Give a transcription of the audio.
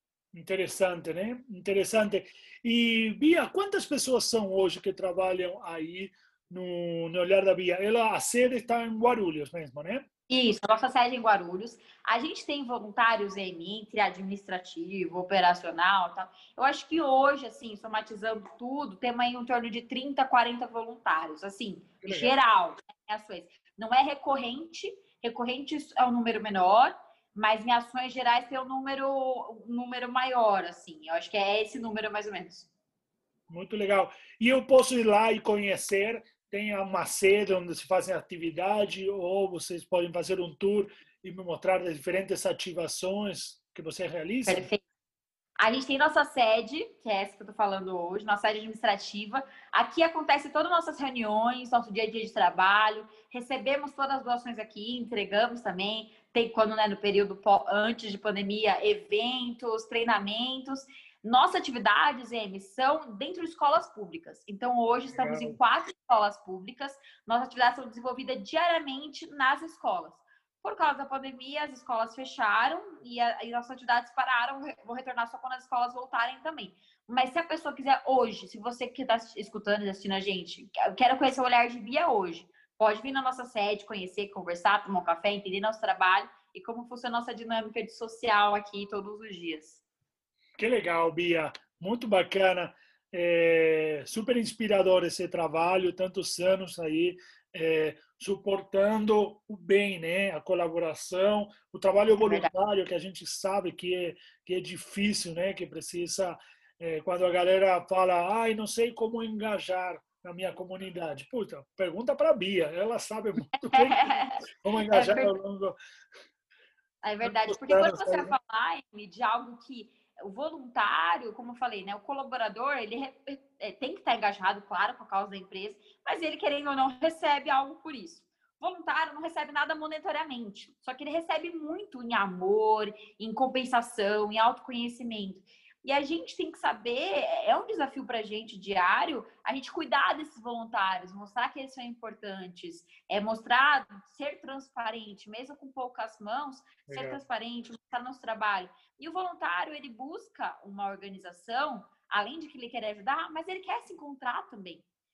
Interessante, né? Interessante. E, Bia, quantas pessoas são hoje que trabalham aí no, no Olhar da Bia? Ela, a sede está em Guarulhos mesmo, né? Isso, a nossa sede é em Guarulhos. A gente tem voluntários em entre administrativo, operacional tal. Eu acho que hoje, assim, somatizando tudo, temos aí em torno de 30, 40 voluntários, assim, geral, né, ações. Não é recorrente, recorrente é um número menor, mas em ações gerais tem um número, um número maior, assim. Eu acho que é esse número mais ou menos. Muito legal. E eu posso ir lá e conhecer? Tem uma sede onde se fazem atividade ou vocês podem fazer um tour e me mostrar as diferentes ativações que você realiza? Perfeito. A gente tem nossa sede, que é essa que eu estou falando hoje, nossa sede administrativa. Aqui acontece todas as nossas reuniões, nosso dia a dia de trabalho. Recebemos todas as doações aqui, entregamos também tem quando né, no período antes de pandemia, eventos, treinamentos. Nossas atividades, M, são dentro de escolas públicas. Então, hoje estamos em quatro escolas públicas. Nossas atividades são desenvolvidas diariamente nas escolas. Por causa da pandemia, as escolas fecharam e, a, e nossas atividades pararam. Vou retornar só quando as escolas voltarem também. Mas se a pessoa quiser hoje, se você que está escutando e assistindo a gente, quero conhecer o olhar de Bia hoje, Pode vir na nossa sede, conhecer, conversar, tomar um café, entender nosso trabalho e como funciona a nossa dinâmica de social aqui todos os dias. Que legal, Bia. Muito bacana. É, super inspirador esse trabalho, tantos anos aí, é, suportando o bem, né? A colaboração, o trabalho é voluntário, que a gente sabe que é, que é difícil, né? Que precisa, é, quando a galera fala, ai, não sei como engajar, na minha comunidade? Puta, pergunta para a Bia, ela sabe muito bem como é engajar é ao longo. É verdade, porque quando você vai falar de algo que o voluntário, como eu falei, né, o colaborador, ele é, tem que estar engajado, claro, a causa da empresa, mas ele, querendo ou não, recebe algo por isso. O voluntário não recebe nada monetariamente, só que ele recebe muito em amor, em compensação, em autoconhecimento. E a gente tem que saber, é, é um desafio para a gente diário, a gente cuidar desses voluntários, mostrar que eles são importantes, é mostrar, ser transparente, mesmo com poucas mãos, ser transparente, mostrar nosso trabalho. E o voluntário, ele busca uma organização, além de que ele quer ajudar, mas ele quer se encontrar também.